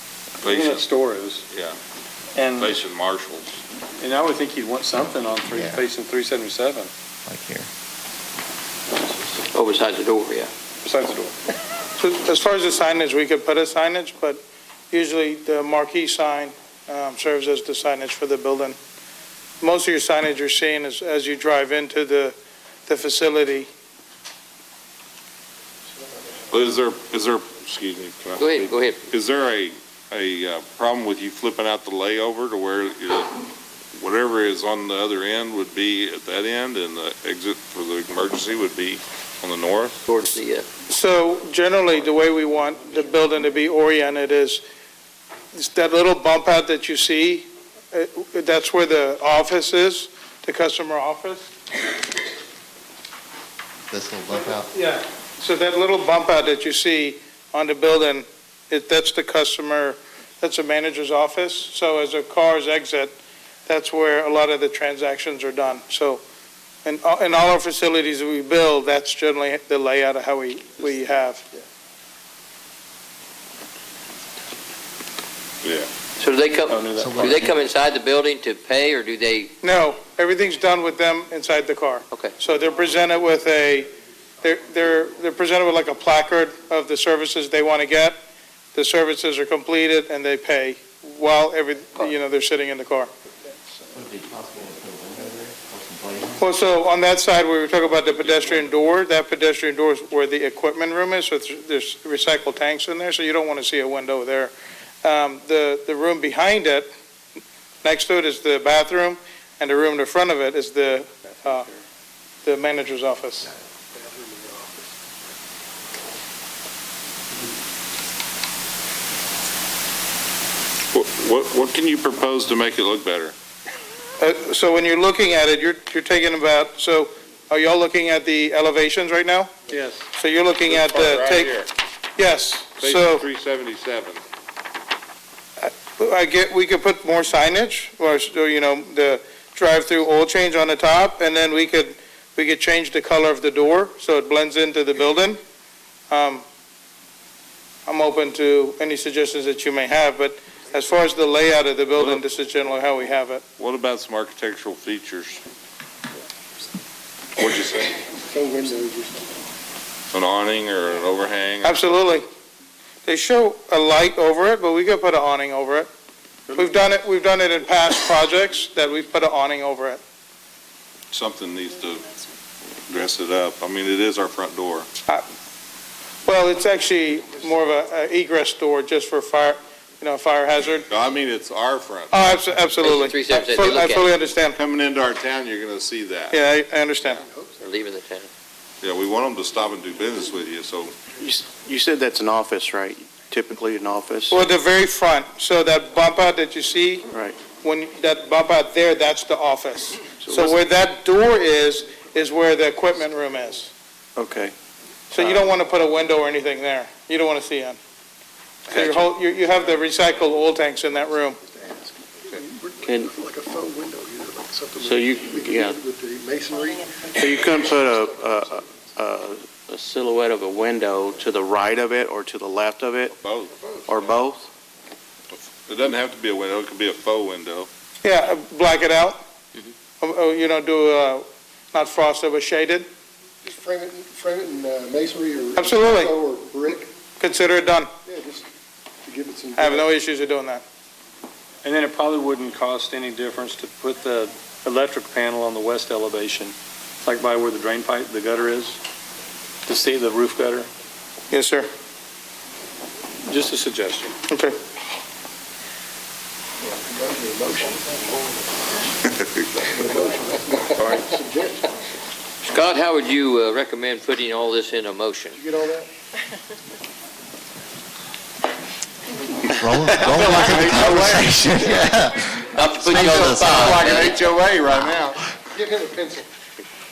Facing, store is. yeah, And, facing Marshall's. and I would think you'd want something on three, Yeah. facing 377, like here. Oh, besides the door, yeah. besides the door. So As far as the signage, we could put a signage, but usually the marquee sign um, serves as the signage for the building. Most of your signage you're seeing is as you drive into the, the facility. But is there, is there, excuse me. can I Go ahead, speak? go ahead. Is there a, a uh, problem with you flipping out the layover to where your- whatever is on the other end would be at that end and the exit for the emergency would be on the north? Towards the, uh, So generally, the way we want the building to be oriented is, is that little bump out that you see, uh, that's where the office is, the customer office. This little bump out, Yeah, so that little bump out that you see on the building, it, that's the customer, that's a manager's office. So as the cars exit, that's where a lot of the transactions are done. So in, all- in all our facilities we build, that's generally the layout of how we, we have. Yeah. so do they come, Oh, no, that- do they come inside the building to pay, or do they, No, everything's done with them inside the car. Okay. So they're presented with a, they're, they're, they're presented with like a placard of the services they want to get. The services are completed and they pay while every, you know, they're sitting in the car. would it be possible to put a window there, or some glazing? Well, so on that side, we were talking about the pedestrian door, that pedestrian door is where the equipment room is, so it's- there's recycled tanks in there, so you don't want to see a window there. Um, The, the room behind it, next to it is the bathroom, and the room in front of it is the, uh, the manager's office. What, what, what can you propose to make it look better? Uh, So when you're looking at it, you're, you're taking about, so are y'all looking at the elevations right now? Yes. So you're looking at the, Right take, here, yes, Facing so. 377. I get, we could put more signage, or, so, you know, the drive-through oil change on the top, and then we could, we could change the color of the door, so it blends into the building. Um, I'm open to any suggestions that you may have, but as far as the layout of the building, this is generally how we have it. What about some architectural features? What'd you say? An awning or an overhang? Absolutely. They show a light over it, but we could put an awning over it. We've done it, we've done it in past projects, that we've put an awning over it. Something needs to dress it up. I mean, it is our front door. Well, it's actually more of a a egress door just for fire, you know, fire hazard. No, I mean, it's our front. Oh, abso- absolutely. Three steps that they I fully- look I at. fully understand. Coming into our town, you're gonna see that. Yeah, I I understand. or leaving the town? Yeah, we want them to stop and do business with you, so You said that's an office, right? Typically an office? Well, the very front, so that bump out that you see. Right. When, that bump out there, that's the office. So what's- where that door is, is where the equipment room is. Okay. So you don't want to put a window or anything there. You don't want to see in. So your whole, you, you have the recycled oil tanks in that room. Can- Like a faux window, you know, like something. So you- we could yeah. do With the masonry. So you couldn't put a, a- a, a silhouette of a window to the right of it or to the left of it both. or both? It doesn't have to be a window, it could be a faux window. Yeah, black it out. Mm-hmm. Oh, oh, You know, do, uh, not frosted, but shaded. Just frame it, frame it in uh, masonry or. Absolutely. Or brick, Consider it done. yeah, just to give it some. I have no issues with doing that. And then it probably wouldn't cost any difference to put the electric panel on the west elevation, like by where the drain pipe, the gutter is, to see the roof gutter. Yes, sir. Just a suggestion. Okay. Suggestion, Scott, how would you uh, recommend putting all this in a motion? you get all that? Rolling, rolling like a conversation, yeah. Not to put you Sounds on the like a- spot. HOA right now. Give him a pencil. but we